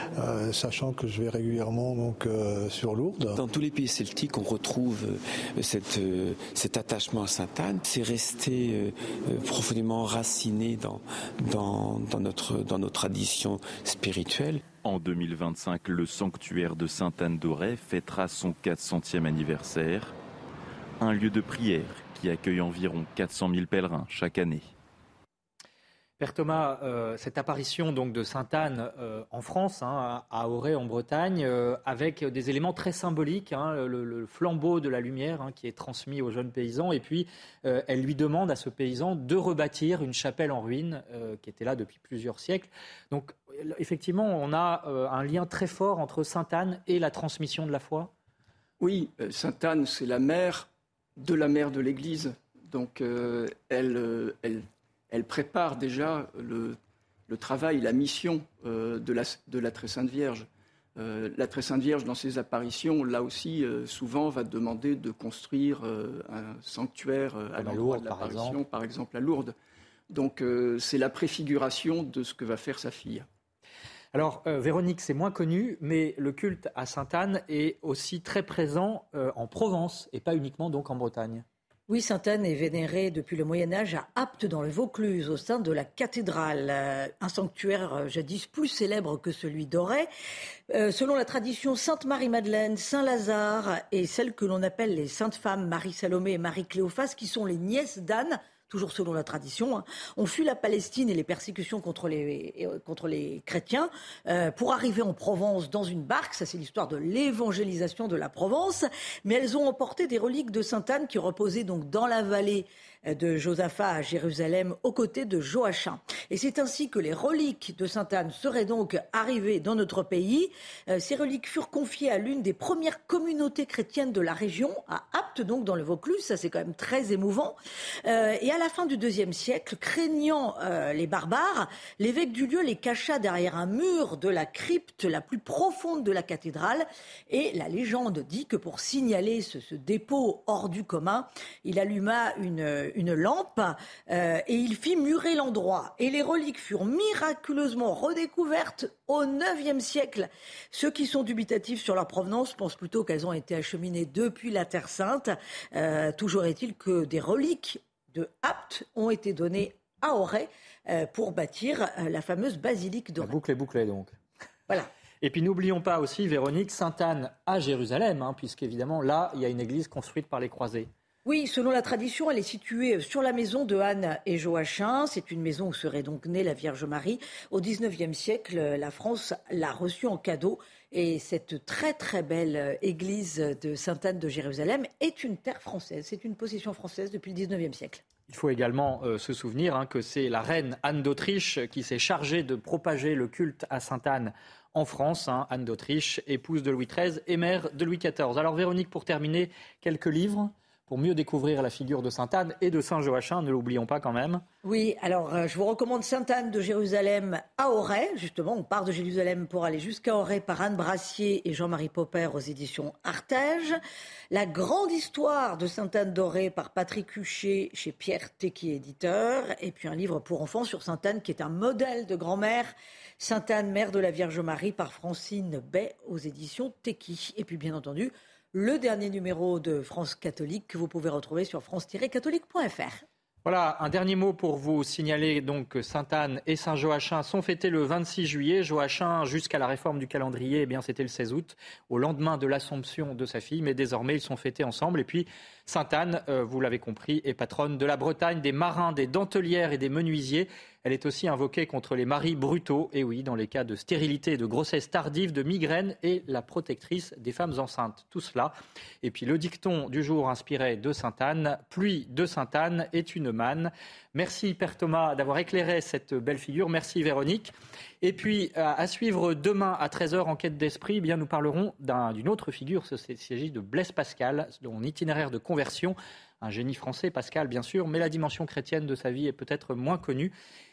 euh, sachant que je vais régulièrement donc euh, sur Lourdes. Dans tous les pays celtiques, on retrouve cette, cet attachement à Sainte Anne. C'est resté profondément racine dans, dans, notre, dans nos traditions spirituelles. En 2025, le sanctuaire de Sainte-Anne d'Auray fêtera son 400e anniversaire. Un lieu de prière qui accueille environ 400 000 pèlerins chaque année. Père Thomas, euh, cette apparition donc de Sainte Anne euh, en France, hein, à Auray en Bretagne, euh, avec des éléments très symboliques, hein, le, flambeau de la lumière hein, qui est transmis aux jeunes paysans, et puis elle lui demande à ce paysan de rebâtir une chapelle en ruine qui était là depuis plusieurs siècles. Donc effectivement, on a un lien très fort entre Sainte Anne et la transmission de la foi? Oui, Sainte Anne, c'est la mère de la mère de l'Église. Donc elle elle prépare déjà le, travail, la mission euh, de, la, Très Sainte Vierge. Euh, la Très Sainte Vierge, dans ses apparitions, là aussi, euh, souvent va demander de construire un sanctuaire à l'endroit de l'apparition, par exemple à Lourdes. Donc c'est la préfiguration de ce que va faire sa fille. Alors, Véronique, c'est moins connu, mais le culte à Sainte-Anne est aussi très présent en Provence et pas uniquement donc en Bretagne. Oui, Sainte-Anne est vénérée depuis le Moyen Âge à Apte dans le Vaucluse, au sein de la cathédrale, euh, un sanctuaire euh, jadis plus célèbre que celui d'Auray. Euh, selon la tradition, Sainte Marie-Madeleine, Saint Lazare et celles que l'on appelle les saintes femmes Marie-Salomé et Marie-Cléophas, qui sont les nièces d'Anne, toujours selon la tradition, hein, ont fui la Palestine et les persécutions contre les, euh, contre les chrétiens euh, pour arriver en Provence dans une barque. Ça, c'est l'histoire de l'évangélisation de la Provence. Mais elles ont emporté des reliques de Sainte Anne qui reposaient donc dans la vallée de Josaphat à Jérusalem aux côtés de Joachim. Et c'est ainsi que les reliques de Sainte Anne seraient donc arrivées dans notre pays. Euh, ces reliques furent confiées à l'une des premières communautés chrétiennes de la région, à Apte, donc dans le Vaucluse. Ça, c'est quand même très émouvant. Euh, et à la fin du deuxième siècle, craignant euh, les barbares, l'évêque du lieu les cacha derrière un mur de la crypte la plus profonde de la cathédrale. Et la légende dit que pour signaler ce, ce dépôt hors du commun, il alluma une, une lampe euh, et il fit murer l'endroit. Et les reliques furent miraculeusement redécouvertes au IXe siècle. Ceux qui sont dubitatifs sur leur provenance pensent plutôt qu'elles ont été acheminées depuis la Terre Sainte. Euh, toujours est-il que des reliques de Apt ont été données à Auray euh, pour bâtir la fameuse basilique d'Auray. La boucle est bouclée donc. Voilà. Et puis n'oublions pas aussi, Véronique, Sainte-Anne à Jérusalem, hein, puisqu'évidemment là, il y a une église construite par les croisés. Oui, selon la tradition, elle est située sur la maison de Anne et Joachim. C'est une maison où serait donc née la Vierge Marie. Au XIXe siècle, la France l'a reçue en cadeau. Et cette très très belle église de Sainte-Anne de Jérusalem est une terre française. C'est une possession française depuis le XIXe siècle. Il faut également euh, se souvenir hein, que c'est la reine Anne d'Autriche qui s'est chargée de propager le culte à Sainte-Anne en France. Hein. Anne d'Autriche, épouse de Louis XIII et mère de Louis XIV. Alors Véronique, pour terminer, quelques livres pour mieux découvrir la figure de Sainte Anne et de Saint Joachim, ne l'oublions pas quand même. Oui, alors euh, je vous recommande Sainte Anne de Jérusalem à Auray, justement, on part de Jérusalem pour aller jusqu'à Auray par Anne Brassier et Jean-Marie Popper aux éditions Artege. La grande histoire de Sainte Anne d'Auray par Patrick Huchet chez Pierre Tequi éditeur, et puis un livre pour enfants sur Sainte Anne qui est un modèle de grand-mère. Sainte Anne, mère de la Vierge Marie par Francine Bay aux éditions Tequi. Et puis bien entendu, le dernier numéro de France catholique que vous pouvez retrouver sur france-catholique.fr. Voilà, un dernier mot pour vous signaler donc que Sainte-Anne et Saint-Joachim sont fêtés le 26 juillet. Joachim, jusqu'à la réforme du calendrier, eh bien c'était le 16 août, au lendemain de l'Assomption de sa fille, mais désormais ils sont fêtés ensemble. Et puis Sainte-Anne, euh, vous l'avez compris, est patronne de la Bretagne, des marins, des dentelières et des menuisiers. Elle est aussi invoquée contre les maris brutaux, et oui, dans les cas de stérilité, de grossesse tardive, de migraine, et la protectrice des femmes enceintes. Tout cela. Et puis le dicton du jour inspiré de Sainte-Anne, pluie de Sainte-Anne est une manne. Merci Père Thomas d'avoir éclairé cette belle figure. Merci Véronique. Et puis à suivre demain à 13h, enquête d'esprit, eh nous parlerons d'une autre figure. Il s'agit de Blaise Pascal, dont itinéraire de conversion. Un génie français, Pascal bien sûr, mais la dimension chrétienne de sa vie est peut-être moins connue.